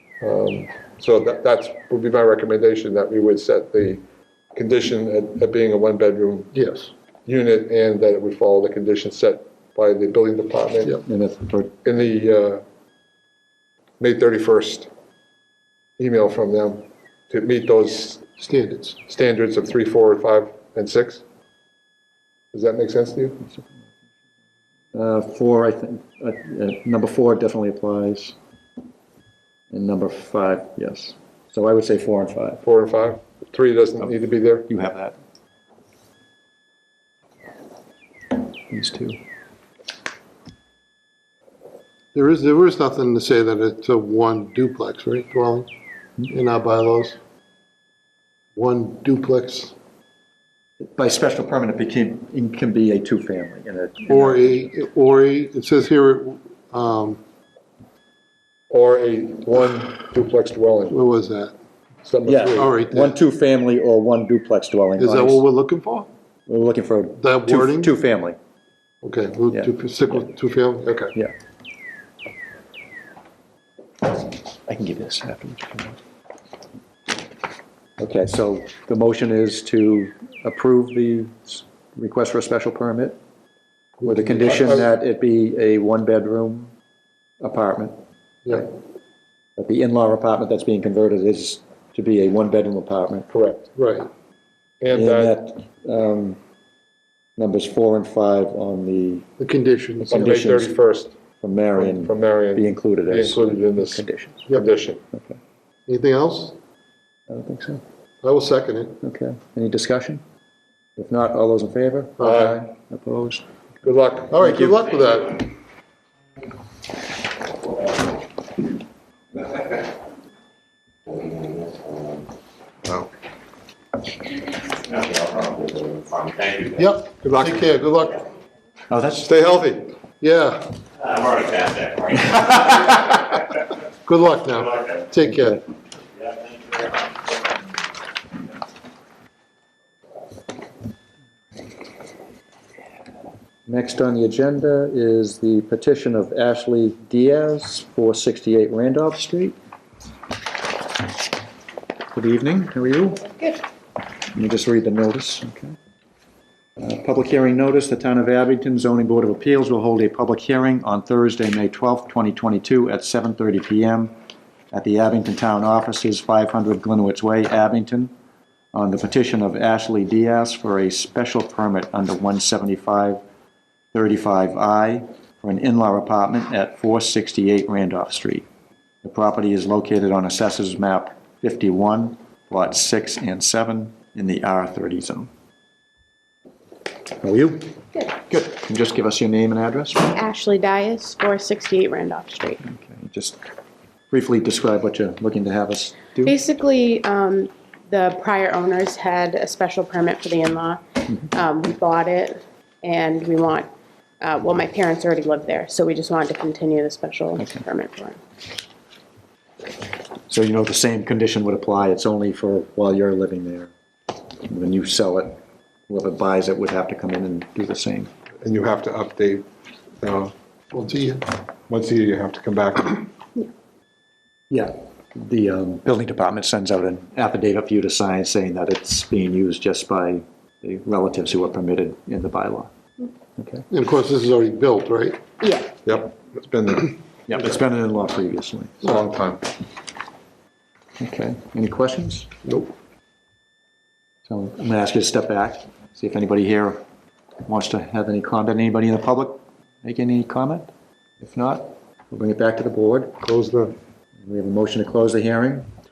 you? Um, So that, that's, would be my recommendation, that we would set the condition at, at being a one-bedroom Yes, unit and that it would follow the conditions set by the building department Yep. And that's for in the uh, May 31st email from them to meet those standards. standards of three, four, five, and six. Does that make sense to you? Uh, Four, I think, uh, uh, number four definitely applies. And number five, yes. So I would say four and five. Four and five? Three doesn't need to be there? You have that. These two. There is, there is nothing to say that it's a one duplex, right, dwelling in our bylaws? One duplex By special permit, it became, it can be a two-family and a. or a, or a, it says here, um, Or a one duplex dwelling? what was that? It's number Yeah, three. All Oh, right, one that- two-family or one duplex dwelling. Is that on- what we're looking for? We're looking for. That two- wording? Two-family, Okay, we'll Yeah. do- stick with two family, okay. yeah. I can give you this afterwards. if you want. Okay, so the motion is to approve the s- request for a special permit with the condition Uh, that it be a one-bedroom apartment. Yeah, that the in-law apartment that's being converted is to be a one-bedroom apartment. correct. Right, And uh, And that, that, um, numbers four and five on the, the conditions, on May conditions 31st, from Marion, from be Marion, included be as included in this conditions. condition. Okay, anything else? I don't think so. I will second it. Okay, any discussion? If not, all those in favor? Aye. Opposed? Good luck. All right, good luck with that. Okay, I'll probably, fine, thank you. Yep, Good luck. take care, good luck. Oh, that's, Stay healthy. Yeah, I'm already past that point. good luck I now, like that. take care. Yeah, thank you very much. next on the agenda is the petition of Ashley Diaz, 468 Randolph Street. Good evening, how are you? Good. Let me just read the notice, okay? Uh, Public hearing notice, the Town of Abington Zoning Board of Appeals will hold a public hearing on Thursday, May 12th, 2022, at 7:30 PM at the Abington Town Offices, 500 Glenowitz Way, Abington, on the petition of Ashley Diaz for a special permit under 175-35I for an in-law apartment at 468 Randolph Street. The property is located on Assessors Map 51, Lots 6 and 7, in the R30 zone. How are you? Good. Good. Can you just give us your name and address? Okay. Ashley Dias, 468 Randolph Street. Just briefly describe what you're looking to have us do. Basically, um, the prior owners had a special permit for the in-law. Um, We bought it, and we want, uh, well, my parents already lived there, so we just wanted to continue the special permit for it. So you know the same condition would apply, it's only for while you're living there. When you sell it, whoever buys it would have to come in and do the same. And you have to update, uh, We'll see you. once a year, you have to come back. Yeah. The um, building department sends out an affidavit for you to sign saying that it's being used just by the relatives who are permitted in the bylaw. Okay. And of course, this is already built, right? Yeah, Yep, it's been a Yeah, it's been an in-law previously. long time. Okay. Any questions? Nope. So I'm going to ask you to step back, see if anybody here wants to have any comment. Anybody in the public make any comment? If not, we'll bring it back to the board. Close the. We have a motion to close the hearing.